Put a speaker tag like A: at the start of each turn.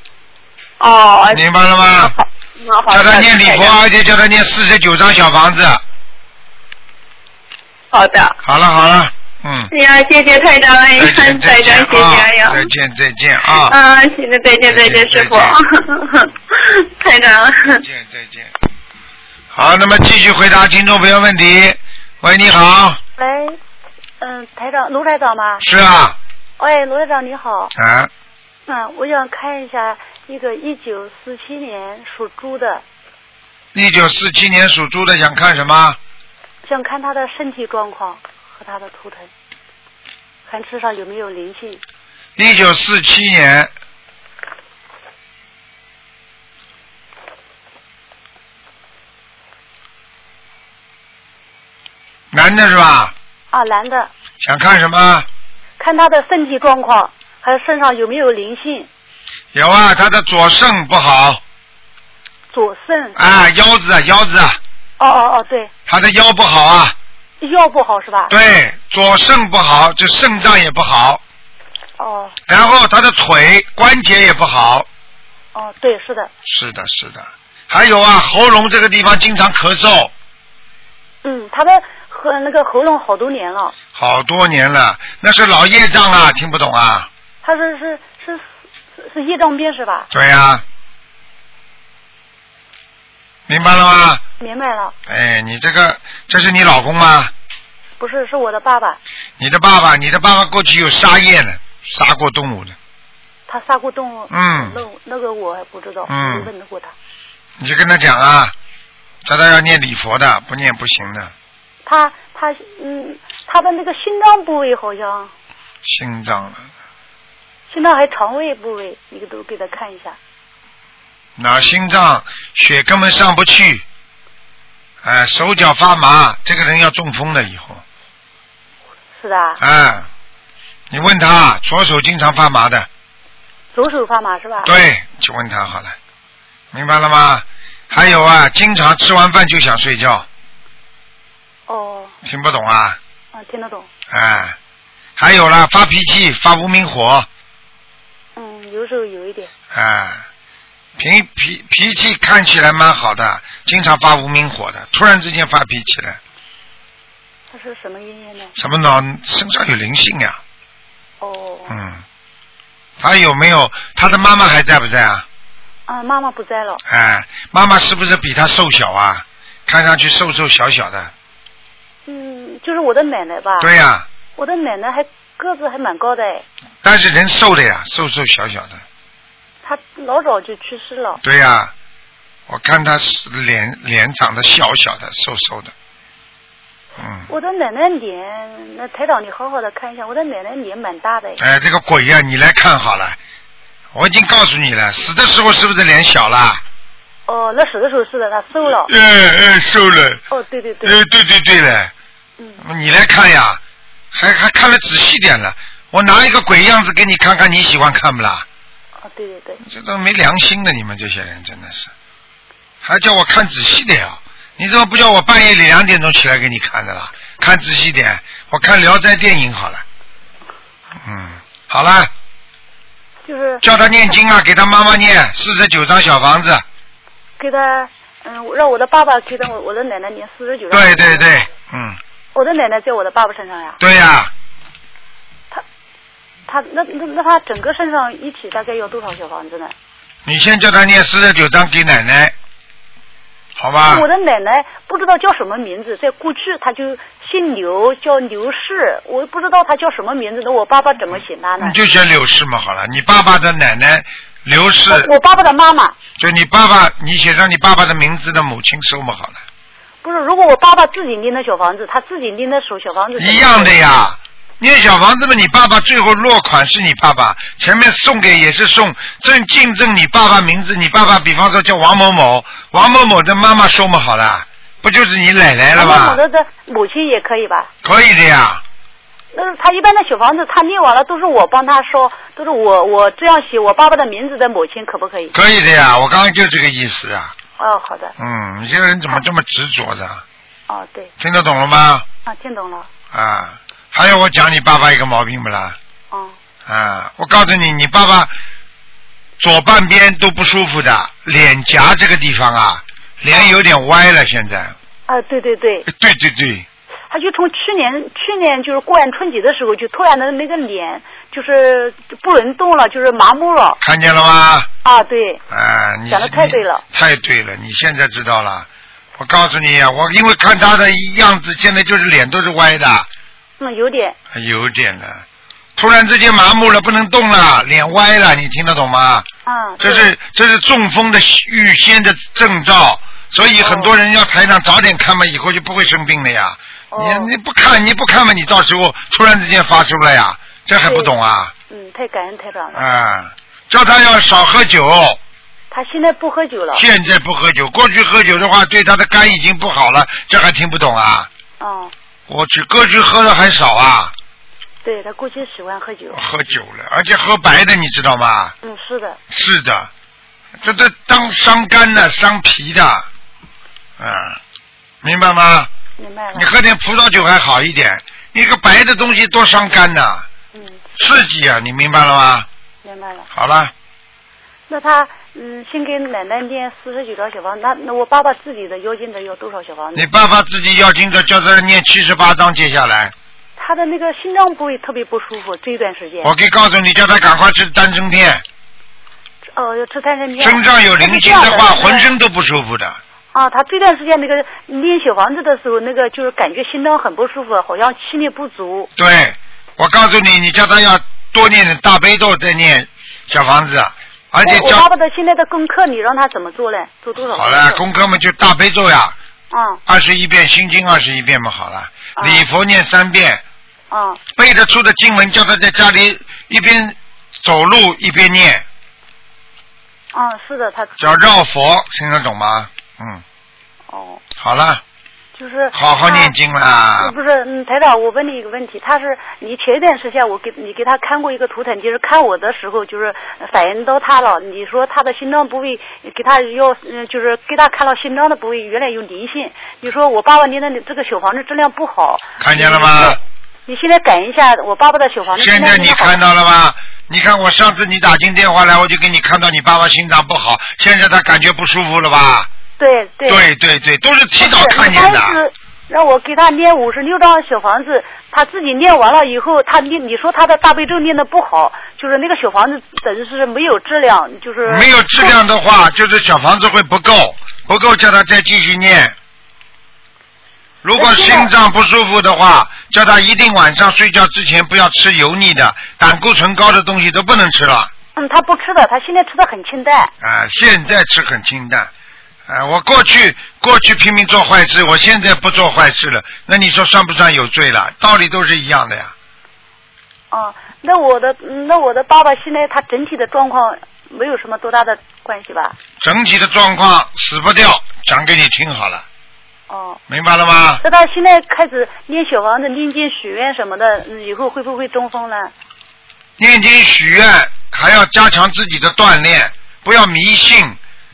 A: 哦，
B: 明白了吗？
A: 好，那好
B: 叫
A: 的。
B: 他念礼
A: 台
B: 佛，
A: 长
B: 而且叫他念四十九张小房子。
A: 好的。
B: 好了好了，嗯，
A: 哎呀，谢谢台长，哎呀，
B: 再见再
A: 台长
B: 见，
A: 谢谢，哎
B: 啊，
A: 呀
B: 再。见再见啊，
A: 啊，谢谢，再见，再见，师傅
B: 再见，
A: 台长。
B: 再见再见。好，那么继续回答听众朋友问题。喂，你好，
C: 喂，嗯、台长，卢台长吗？
B: 是啊，
C: 喂，卢台长你好，
B: 啊，
C: 嗯，我想看一下一个一九四七年属猪的，
B: 一九四七年属猪的想看什么？
C: 想看他的身体状况和他的图腾，看身上有没有灵性。
B: 一九四七年，男的是吧？
C: 啊，男的，
B: 想看什么？
C: 看他的身体状况，还有身上有没有灵性，
B: 有啊，他的左肾不好
C: 左肾。
B: 啊，腰子啊腰子啊，
C: 哦哦哦，对，
B: 他的腰不好啊，
C: 腰不好是吧？
B: 对，左肾不好，就肾脏也不好，
C: 哦
B: 然后他的腿关节也不好。
C: 哦，对，是的，
B: 是的，是的。还有啊，喉咙这个地方经常咳嗽，
C: 嗯，他的和那个喉咙好多年了。
B: 好多年了，那是老业障啊，听不懂啊？
C: 他是是是是是业障病是吧？
B: 对呀、明白了吗？
C: 明白了，
B: 哎，你这个这是你老公吗？
C: 不是是我的爸爸，
B: 你的爸爸，你的爸爸过去有杀业呢，杀过动物的。
C: 他杀过动物。
B: 嗯
C: 那那个我还不知道，
B: 嗯
C: 没问过他。
B: 你就跟他讲啊，叫他要念礼佛的，不念不行的。
C: 他他嗯，他的那个心脏部位好像，
B: 心脏了，
C: 心脏还肠胃部位，你给都给他看一下。
B: 脑心脏血根本上不去，哎、手脚发麻，这个人要中风的以后，
C: 是的啊，
B: 哎、你问他左手经常发麻的，
C: 左手发麻是吧？
B: 对，就问他好了，明白了吗？还有啊，经常吃完饭就想睡觉，
C: 哦，
B: 听不懂啊，
C: 啊，听得懂。
B: 哎、还有啦，发脾气，发无名火，
C: 嗯，有时候有一点。
B: 哎、脾脾脾气看起来蛮好的，经常发无名火的，突然之间发脾气了，
C: 他是什么原因呢？
B: 什么脑身上有灵性呀、
C: 哦，
B: 嗯，他有没有他的妈妈还在不在啊？
C: 啊，妈妈不在了。
B: 哎，妈妈是不是比他瘦小啊？看上去瘦瘦小小的，
C: 嗯，就是我的奶奶吧。
B: 对呀、
C: 我的奶奶还个子还蛮高的哎，
B: 但是人瘦的呀，瘦瘦小小的，
C: 她老早就去世了。
B: 对呀、我看他脸脸长得小小的，瘦瘦的，嗯，
C: 我的奶奶脸，那台长你好好的看一下，我的奶奶脸蛮大的哎。
B: 哎，这个鬼呀、你来看好了，我已经告诉你了，死的时候是不是脸小了？
C: 哦，那死的时候是的，她瘦了。
B: 哎哎，瘦了，
C: 哦，对对对，
B: 哎，对对对了。
C: 嗯，
B: 你来看呀，还还看得仔细点了。我拿一个鬼样子给你看看，你喜欢看不啦？
C: 哦，对对对，
B: 这都没良心的，你们这些人真的是，还叫我看仔细点啊？你怎么不叫我半夜里两点钟起来给你看的啦？看仔细点，我看《聊斋》电影好了。嗯，好了，
C: 就是
B: 叫他念经啊，给他妈妈念四十九张小房子。
C: 给她，嗯，我让我的爸爸给她我我的奶奶念四十九。
B: 对对对，嗯，
C: 我的奶奶在我的爸爸身上呀，
B: 对呀、
C: 她那那那她整个身上一起大概要多少小房子呢？
B: 你先叫他念四十九张给奶奶，好吧？
C: 我的奶奶不知道叫什么名字，在过去她就姓刘，叫刘氏，我不知道她叫什么名字，那我爸爸怎么写她呢
B: 你？嗯就写柳氏嘛，好了。你爸爸的奶奶刘氏，
C: 我我爸爸的妈妈
B: 就你爸爸，你写上你爸爸的名字的母亲收嘛，好了。
C: 不是，如果我爸爸自己拎的小房子，他自己拎的手小房子
B: 一样的。呀。念小房子嘛，你爸爸最后落款是你爸爸，前面送给也是送，正敬正你爸爸名字。你爸爸比方说叫王某某，王某某的妈妈收嘛，好了，不就是你奶奶了
C: 那我
B: 吗？
C: 的的母亲也可以吧？
B: 可以的呀。
C: 那嗯他一般的小房子，他念完了都是我帮他烧，都是我我这样写我爸爸的名字的母亲，可不可以？
B: 可以的呀，我刚刚就这个意思啊。
C: 哦，好的，
B: 嗯，你这个人怎么这么执着的？
C: 哦对，
B: 听得懂了吗？
C: 啊听懂了，
B: 啊，还有我讲你爸爸一个毛病不啦？
C: 嗯，
B: 啊，我告诉你，你爸爸左半边都不舒服的，脸颊这个地方啊，脸有点歪了，现在。
C: 啊对对对，
B: 对对对，
C: 他就从去年去年就是过完春节的时候，就突然的那个脸就是不能动了，就是麻木了
B: 看见了吗？
C: 啊对，
B: 啊，你
C: 讲得太对了，
B: 你太对了，你现在知道了。我告诉你啊，我因为看他的样子，现在就是脸都是歪的，
C: 嗯有点
B: 哎有点了，突然之间麻木了，不能动了，脸歪了，你听得懂吗？
C: 啊，
B: 这
C: 对
B: 是这是中风的预先的征兆，所以很多人要台长早点看嘛，以后就不会生病了呀。
C: 哦
B: 你你不看你不看嘛，你到时候突然之间发出来呀，这还不懂啊？
C: 嗯太感恩台长了，
B: 啊、叫他要少喝酒，
C: 啊他现在不喝酒了，
B: 现在不喝酒，过去喝酒的话对他的肝已经不好了，这还听不懂啊？
C: 嗯
B: 我去，过去喝的还少啊，
C: 对他过去喜欢喝酒，
B: 喝酒了，而且喝白的，你知道吗？
C: 嗯是的，
B: 是的，这都当伤肝的、伤脾的，啊，明白吗？
C: 明白了
B: 你，喝点葡萄酒还好一点，一个白的东西多伤肝呐、
C: 嗯
B: 刺激啊，你明白了吗？
C: 明白了。
B: 好了，
C: 那他嗯，先给奶奶念四十九张小房子，那那我爸爸自己的妖精者要多少小房
B: 你
C: 子？
B: 爸爸自己要经着叫他念七十八章，接下来
C: 他的那个心脏部位特别不舒服，这一段时间
B: 我可以告诉你，叫他赶快吃丹参片，
C: 呃，要吃丹参片。
B: 身上有灵性
C: 他是
B: 的
C: 这
B: 话，
C: 样
B: 浑身都不舒服的。
C: 啊，他这段时间那个念小房子的时候，那个就是感觉心脏很不舒服，好像气力不足。
B: 对，我告诉你，你叫他要多念点大悲咒，再念小房子，啊而且
C: 我我
B: 叫
C: 爸爸的现在的功课，你让他怎么做嘞？做多少？
B: 好了，功课嘛就大悲咒呀，
C: 啊
B: 二十一遍心经二十一遍嘛好了，
C: 啊
B: 礼佛念三遍，
C: 啊
B: 背得出的经文叫他在家里一边走路一边念，
C: 啊！是的，他
B: 叫绕佛，听得懂吗？嗯，
C: 哦，
B: 好了，
C: 就是
B: 好好
C: 他
B: 念经啦
C: 呃。不是，嗯，台长，我问你一个问题，他是你前一段时间我给你给他看过一个图腾，就是看我的时候就是反映到他了。你说他的心脏部位给他要，嗯，就是给他看到心脏的部位原来有灵性。你说我爸爸念的这个小房子质量不好，
B: 看见了吗？
C: 你现在改一下我爸爸的小房子质
B: 现
C: 量
B: 在
C: 变
B: 你
C: 得好
B: 看到了吧？你看我上次你打进电话来，我就给你看到你爸爸心脏不好，现在他感觉不舒服了吧？
C: 对对
B: 对对对，都是提早
C: 不是
B: 看见的。
C: 他是让我给他念五十六张小房子，他自己念完了以后，他念你说他的大悲咒念的不好，就是那个小房子等于是没有质量，就是
B: 没有质量的话，就是小房子会不够，不够叫他再继续念。如果心脏不舒服的话，叫他一定晚上睡觉之前不要吃油腻的、胆固醇高的东西都不能吃了。
C: 嗯，他不吃的，他现在吃的很清淡。
B: 啊，现在吃很清淡。啊，我过去过去拼命做坏事，我现在不做坏事了，那你说算不算有罪了？道理都是一样的呀。
C: 哦，那我的嗯那我的爸爸现在他整体的状况没有什么多大的关系吧？
B: 整体的状况死不掉，讲给你听好了，
C: 哦，
B: 明白了吗？
C: 那他现在开始念小房子、念经、许愿什么的，嗯以后会不会中风呢？
B: 念经许愿，还要加强自己的锻炼，不要迷信。